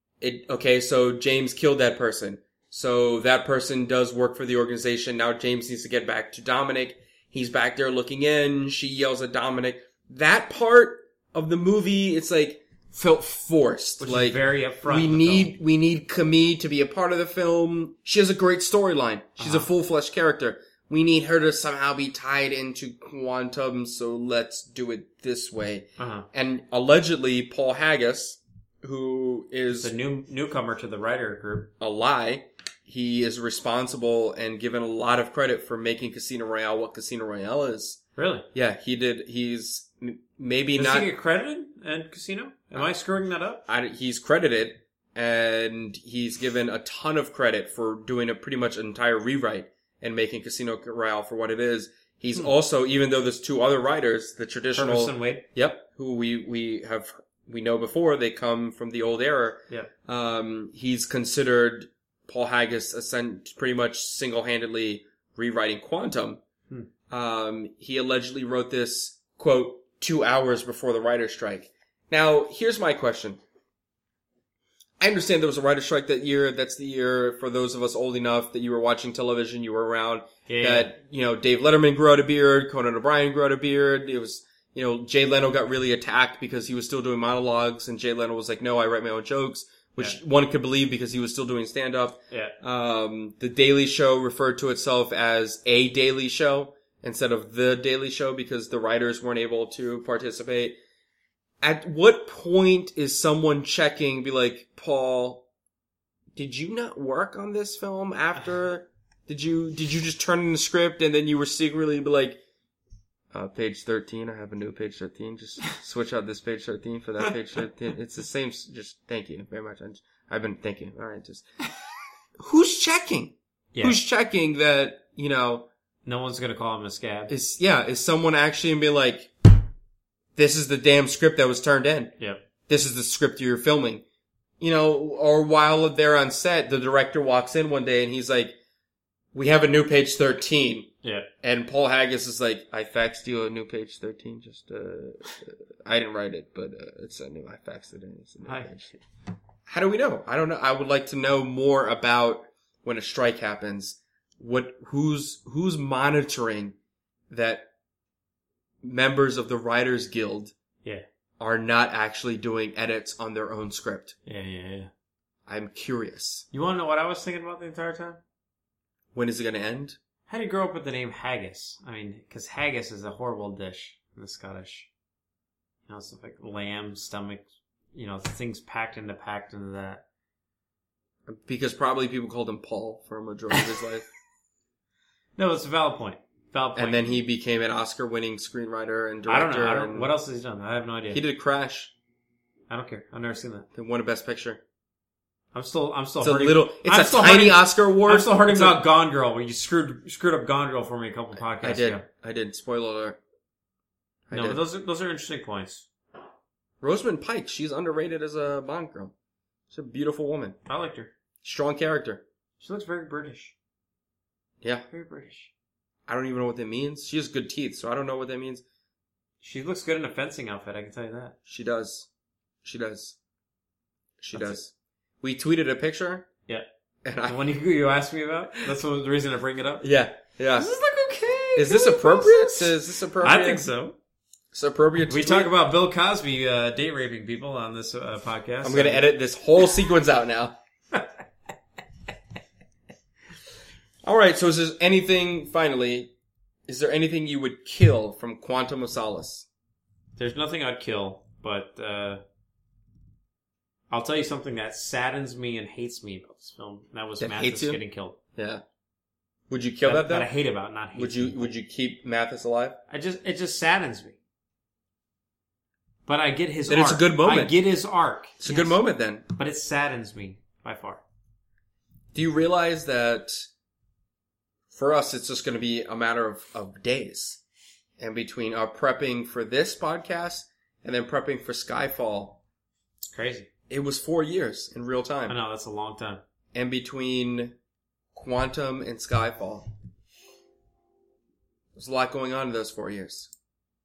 it okay so james killed that person so that person does work for the organization now james needs to get back to dominic he's back there looking in she yells at dominic that part of the movie it's like felt forced Which is like very upfront we in the need we need camille to be a part of the film she has a great storyline she's Uh-huh. a full-fledged character we need her to somehow be tied into quantum so let's do it this way Uh huh. and allegedly paul haggis who is The new newcomer to the writer group. a lie. He is responsible and given a lot of credit for making Casino Royale what Casino Royale is. Really? Yeah, he did. He's m- maybe Does not. he get credited at Casino? Am I screwing that up? I, he's credited, and he's given a ton of credit for doing a pretty much entire rewrite and making Casino Royale for what it is. He's Hmm. also, even though there's two other writers, the traditional, Purvis and Wade. yep, who we we have we know before they come from the old era. Yeah. um, he's considered Paul Haggis ascend, pretty much single-handedly rewriting Quantum. Um, he allegedly wrote this quote two hours before the writer's strike. Now, here's my question. I understand there was a writer's strike that year. That's the year for those of us old enough that you were watching television, you were around. Yeah. That you know, Dave Letterman grew out a beard, Conan O'Brien grew out a beard. It was you know, Jay Leno got really attacked because he was still doing monologues, and Jay Leno was like, "No, I write my own jokes," which one could believe because he was still doing stand up. Yeah. Um, the Daily Show referred to itself as a Daily Show instead of the Daily Show because the writers weren't able to participate. At what point is someone checking, be like, Paul, did you not work on this film after? Did you did you just turn in the script and then you were secretly be like, uh, page thirteen? I have a new page thirteen. Just switch out this page thirteen for that page thirteen. It's the same. s- Just thank you very much. I just- I've been thank you. All right, just who's checking? Yeah. Who's checking that, you know, no one's gonna call him a scab. is, yeah, is someone actually gonna be like, this is the damn script that was turned in. Yeah. This is the script you're filming. You know, or while they're on set, the director walks in one day and he's like, we have a new page 13. Yeah. And Paul Haggis is like, I faxed you a new page 13. Just, uh, uh, I didn't write it, but uh, it's a new, I faxed it in. It's a new Hi. page. How do we know? I don't know. I would like to know more about when a strike happens. What, who's, who's monitoring that members of the Writers Guild Yeah. are not actually doing edits on their own script? Yeah. Yeah. Yeah. I'm curious. You want to know what I was thinking about the entire time? When is it going to end? How do you grow up with the name haggis? I mean, because haggis is a horrible dish in the Scottish. You know, stuff like lamb, stomach, you know, things packed into packed into that. Because probably people called him Paul for a majority of his life. No, it's a valid point. Valid point. and then he became an Oscar-winning screenwriter and I director. don't know. I don't, and what else has he done? I have no idea. He did Crash. I don't care. I've never seen that. That won a Best Picture. I'm still. I'm still. It's a hurting- little. It's I'm a still tiny hurting- Oscar award. I'm still hurting It's a- about Gone Girl, where you screwed screwed up Gone Girl for me a couple podcasts I did. ago. I did. Spoiler alert. I no, did. but those are, those are interesting points. Rosamund Pike. She's underrated as a Bond girl. She's a beautiful woman. I liked her. Strong character. She looks very British. Yeah. Very British. I don't even know what that means. She has good teeth, so I don't know what that means. She looks good in a fencing outfit. I can tell you that. She does. She does. She That's does. We tweeted a picture, Yeah. and The I. one you, you asked me about. That's the reason I bring it up. Yeah. Yeah. This is like okay. Is this cool appropriate? Is process. this appropriate? I think so. It's appropriate. To We tweet? talk about Bill Cosby uh, date raping people on this uh, podcast. I'm gonna edit this whole sequence out now. All right. So, is there anything? Finally, is there anything you would kill from Quantum of Solace? There's nothing I'd kill, but uh, I'll tell you something that saddens me and hates me about this film. and That was That Mathis hates you? getting killed. Yeah. Would you kill that, that, that I though? hate about not hate. Would you would you keep Mathis alive? I just it just saddens me. But I get his. Then arc. it's a good moment. I get his arc. It's a good moment then. But it saddens me by far. Do you realize that for us it's just going to be a matter of, of days and between our prepping for this podcast and then prepping for Skyfall, It's crazy. it was four years in real I time. know that's a long time. And between Quantum and Skyfall, there's a lot going on in those four years.